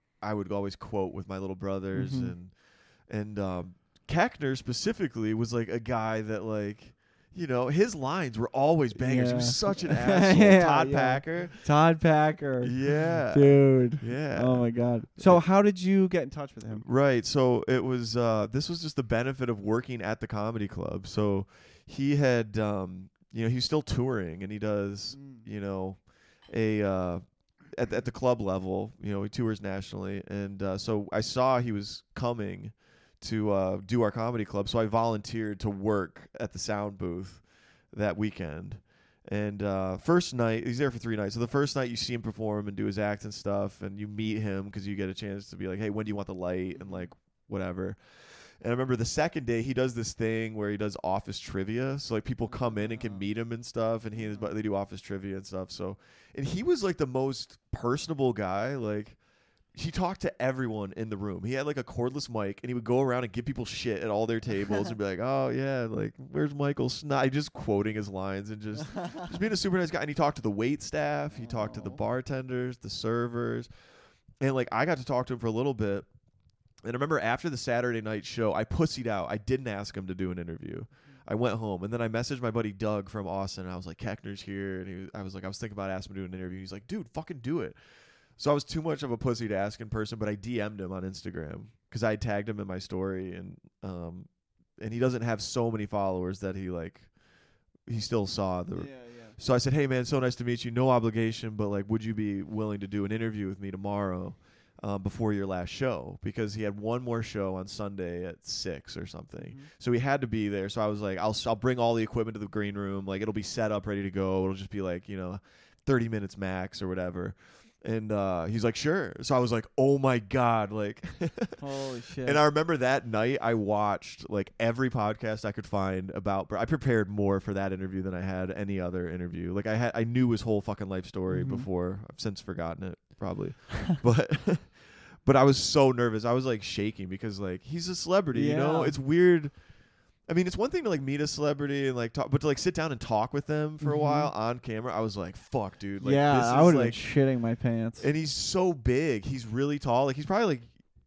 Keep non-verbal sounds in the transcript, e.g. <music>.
I would always quote with my little brothers Mhm. and and um Keckner specifically was like a guy that like you know, his lines were always bangers. He Yeah. was such an <laughs> asshole. Yeah, Todd yeah. Packer. Todd Packer. Yeah. Dude. Yeah. Oh my god. So how did you get in touch with him? Right. So it was uh this was just the benefit of working at the comedy club. So he had um you know, he's still touring and he does, Mm. you know, a uh at the, at the club level, you know, he tours nationally and uh so I saw he was coming to uh do our comedy club. So I volunteered to work at the sound booth that weekend. And uh, first night, he's there for three nights. So the first night, you see him perform and do his act and stuff, and you meet him because you get a chance to be like, "Hey, when do you want the light?" and like whatever. And I remember the second day, he does this thing where he does office trivia. So like people come in and can meet him and stuff, and he and his buddy they do office trivia and stuff. So, and he was like the most personable guy. Like he talked to everyone in the room. He had like a cordless mic, and he would go around and give people shit at all their tables and be like, "Oh yeah, like where's Michael Snod?" Just quoting his lines and just just being a super nice guy. And he talked to the wait staff, he talked to the Aw. bartenders, the servers, and like I got to talk to him for a little bit. And I remember after the Saturday night show, I pussied out. I didn't ask him to do an interview. I went home and then I messaged my buddy Doug from Austin. And I was like, Keckner's here. And he was, I was like, I was thinking about asking him to do an interview. He's like, dude, fucking do it. So I was too much of a pussy to ask in person, but I DM'd him on Instagram because I tagged him in my story and um and he doesn't have so many followers that he like he still saw the so I said, "Hey man, so nice to meet you. No obligation, but like, would you be willing to do an interview with me tomorrow uh, before your last show? Because he had one more show on Sunday at six or something. Mm-hmm. So he had to be there. So I was like, I'll s- I'll bring all the equipment to the green room. Like it'll be set up, ready to go. It'll just be like you know, thirty minutes max or whatever." And uh, he's like, "Sure." So I was like, "Oh my god!" Like. <laughs> Holy shit. And I remember that night I watched like every podcast I could find about. Br- I prepared more for that interview than I had any other interview. Like I had, I knew his whole fucking life story Mhm. before. I've since forgotten it probably, <laughs> but but I was so nervous. I was like shaking because like he's a celebrity, you know. Yeah. It's weird. I mean, it's one thing to like meet a celebrity and like talk, but to like sit down and talk with them for a Mhm. while on camera, I was like, "Fuck, dude!" Like, yeah, this I is, would have like, been shitting my pants. and he's so big. He's really tall. Like he's probably like